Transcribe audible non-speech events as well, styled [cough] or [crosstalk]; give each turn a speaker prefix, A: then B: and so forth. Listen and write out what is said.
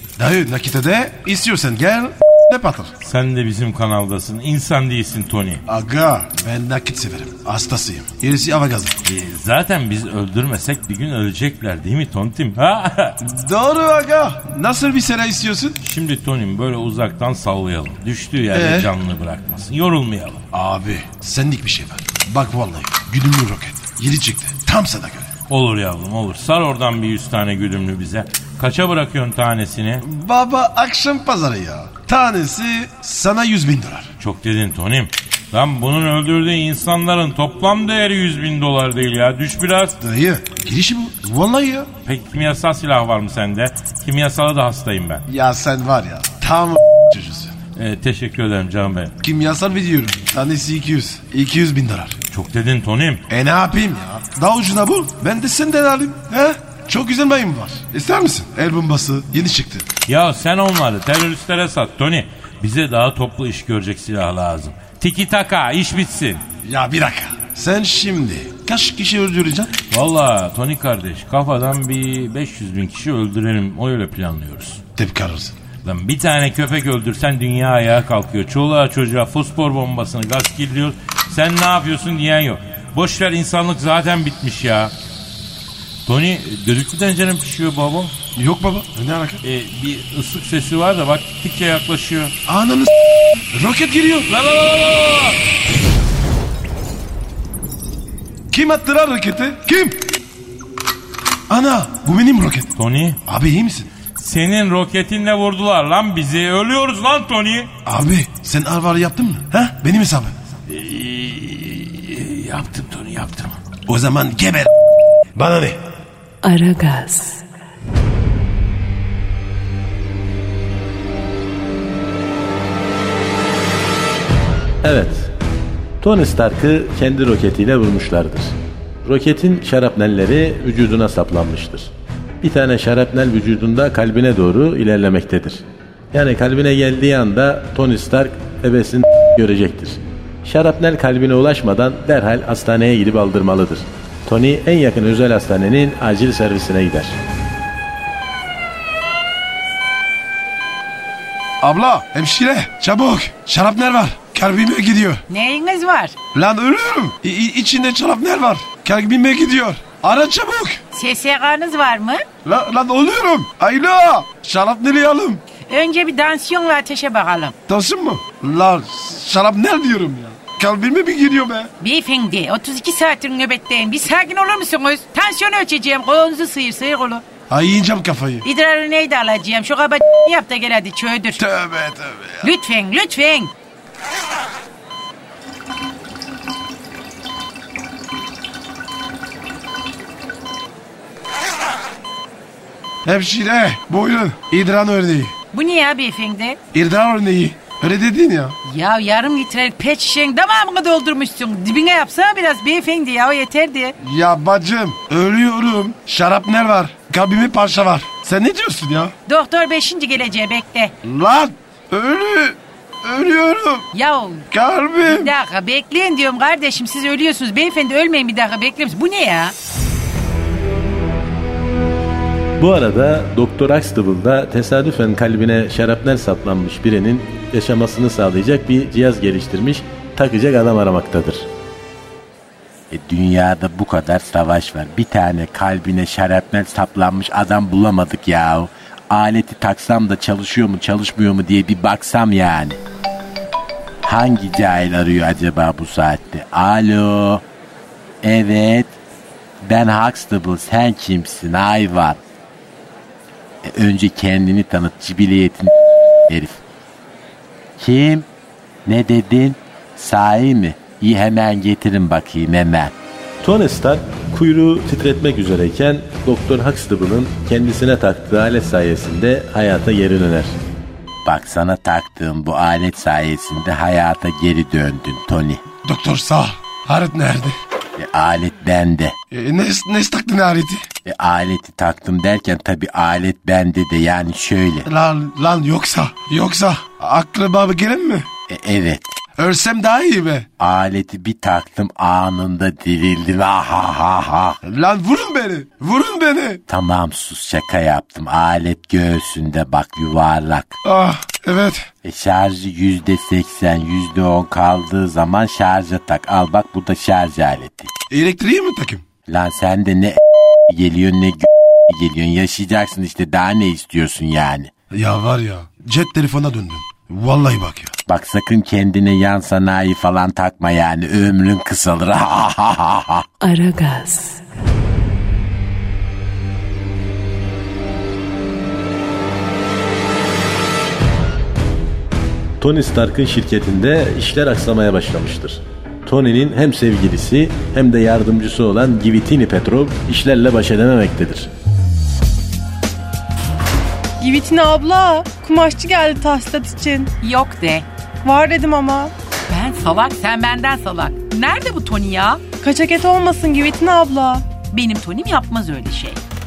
A: Dayı nakite de istiyorsan gel ne patır.
B: Sen de bizim kanaldasın insan değilsin Tony.
A: Aga ben nakit severim. Hastasıyım. Gerisi hava gazı.
B: E, zaten biz öldürmesek bir gün ölecekler değil mi Tontim? Ha? [laughs]
A: Doğru aga. Nasıl bir sene istiyorsun?
B: Şimdi Tony'm böyle uzaktan sallayalım. Düştüğü yerde
A: Ee?
B: canlı bırakmasın. Yorulmayalım.
A: Abi senlik bir şey var. Bak vallahi güdümlü roket. Yeni çıktı. Tam sana göre.
B: Olur yavrum olur. Sar oradan bir yüz tane güdümlü bize. Kaça bırakıyorsun tanesini?
A: Baba akşam pazarı ya. Tanesi sana 100 bin dolar.
B: Çok dedin Tony'm. Lan bunun öldürdüğü insanların toplam değeri 100 bin dolar değil ya. Düş biraz.
A: Dayı girişi bu. Vallahi ya.
B: Peki kimyasal silah var mı sende? Kimyasala da hastayım ben.
A: Ya sen var ya tam çocuğusun.
B: E, teşekkür ederim canım benim.
A: Kimyasal biliyorum. Tanesi 200. 200 bin dolar.
B: Çok dedin Tony'm.
A: E ne yapayım ya? Daha ucuna bul. Ben de senden alayım. He? Çok güzel mayın var. İster misin? El bombası yeni çıktı.
B: Ya sen onları teröristlere sat Tony. Bize daha toplu iş görecek silah lazım. Tiki taka iş bitsin.
A: Ya bir dakika. Sen şimdi kaç kişi öldüreceksin?
B: Valla Tony kardeş kafadan bir 500 bin kişi öldürelim. O öyle planlıyoruz.
A: Tepki arası.
B: Lan bir tane köpek öldürsen dünya ayağa kalkıyor. Çoluğa çocuğa fosfor bombasını gaz kirliyor. Sen ne yapıyorsun diyen yok. Boşver insanlık zaten bitmiş ya. Tony düdüklü tencere mi pişiyor baba?
A: Yok baba. Ne alaka?
B: E, bir ıslık sesi var da bak gittikçe yaklaşıyor.
A: Ananı s- Roket giriyor.
B: La la la la la la!
A: Kim attılar roketi? Kim? Ana bu benim roket.
B: Tony
A: Abi iyi misin?
B: senin roketinle vurdular lan bizi. Ölüyoruz lan Tony.
A: Abi sen alvarı yaptın mı? He? Benim hesabım.
B: Ee, yaptım Tony yaptım.
A: O zaman geber. Bana ne?
C: Aragaz,
D: Evet, Tony Stark'ı kendi roketiyle vurmuşlardır. Roketin şarapnelleri vücuduna saplanmıştır. Bir tane şarapnel vücudunda kalbine doğru ilerlemektedir. Yani kalbine geldiği anda Tony Stark ebesini [laughs] görecektir. Şarapnel kalbine ulaşmadan derhal hastaneye gidip aldırmalıdır. Tony en yakın özel hastanenin acil servisine gider.
A: Abla hemşire çabuk. Şarapnel var. Kalbime gidiyor.
E: Neyiniz var?
A: Lan ölürüm. İ- i- içinde şarapnel var. Kalbime gidiyor. Ara çabuk.
E: SSK'nız var mı?
A: Lan, lan ölüyorum. Ayla. Şarapneli alım.
E: Önce bir dansiyonla ateşe bakalım.
A: Tansın mı? Lan şarapnel diyorum ya. Kalbime mi giriyor be?
E: Beyefendi 32 saattir nöbetteyim. Bir sakin olur musunuz? Tansiyonu ölçeceğim. Kolunuzu sıyır sıyır kolu.
A: Ay yiyeceğim kafayı.
E: İdrarı neydi alacağım? Şu kaba [laughs] yap da gel hadi çöğdür.
A: Tövbe tövbe ya.
E: Lütfen lütfen.
A: Hemşire buyurun. İdran örneği.
E: Bu ne ya beyefendi?
A: İdran örneği. Öyle dedin ya.
E: Ya yarım litrelik pet şişenin damağımı doldurmuşsun. Dibine yapsana biraz beyefendi ya o yeterdi.
A: Ya bacım ölüyorum. Şarapner var. Kabime parça var. Sen ne diyorsun ya?
E: Doktor beşinci geleceği bekle.
A: Lan ölü ölüyorum.
E: Ya
A: Kalbim.
E: bir dakika bekleyin diyorum kardeşim siz ölüyorsunuz. Beyefendi ölmeyin bir dakika bekleyin. Bu ne ya?
D: Bu arada Doktor Axtable da tesadüfen kalbine şarapnel saplanmış birinin yaşamasını sağlayacak bir cihaz geliştirmiş, takacak adam aramaktadır.
F: E, dünyada bu kadar savaş var. Bir tane kalbine şarapnel saplanmış adam bulamadık ya. Aleti taksam da çalışıyor mu çalışmıyor mu diye bir baksam yani. Hangi cahil arıyor acaba bu saatte? Alo. Evet. Ben Huxtable sen kimsin hayvan? E, önce kendini tanıt cibiliyetini herif. Kim? Ne dedin? Sahi mi? İyi hemen getirin bakayım hemen.
D: Tony Stark kuyruğu titretmek üzereyken Doktor Huxtable'ın kendisine taktığı alet sayesinde hayata geri döner.
F: Bak sana taktığım bu alet sayesinde hayata geri döndün Tony.
A: Doktor sağ. ol. Harit nerede?
F: E, alet bende.
A: E, ne, ne taktın hariti?
F: E, aleti taktım derken tabi alet bende de yani şöyle.
A: Lan, lan yoksa yoksa aklı baba gelin mi?
F: E, evet
A: Ölsem daha iyi be.
F: aleti bir taktım anında dirildim. Ah, ha ha ha.
A: Lan vurun beni. Vurun beni.
F: Tamam sus şaka yaptım. Alet göğsünde bak yuvarlak.
A: Ah evet.
F: E şarjı yüzde seksen, yüzde on kaldığı zaman şarja tak. Al bak bu da şarj aleti.
A: Elektriği mi takayım?
F: Lan sen de ne [laughs] geliyor ne geliyorsun. Yaşayacaksın işte daha ne istiyorsun yani.
A: Ya var ya cep telefona döndün. Vallahi bak ya.
F: Bak sakın kendine yan sanayi falan takma yani ömrün kısalır. [laughs]
C: Aragaz.
D: Tony Stark'ın şirketinde işler aksamaya başlamıştır. Tony'nin hem sevgilisi hem de yardımcısı olan Givitini Petrov işlerle baş edememektedir.
G: Givitin abla kumaşçı geldi tahsilat için.
E: Yok de.
G: Var dedim ama.
E: Ben salak sen benden salak. Nerede bu Tony ya?
G: Kaçak et olmasın Givitin abla.
E: Benim Tony'm yapmaz öyle şey.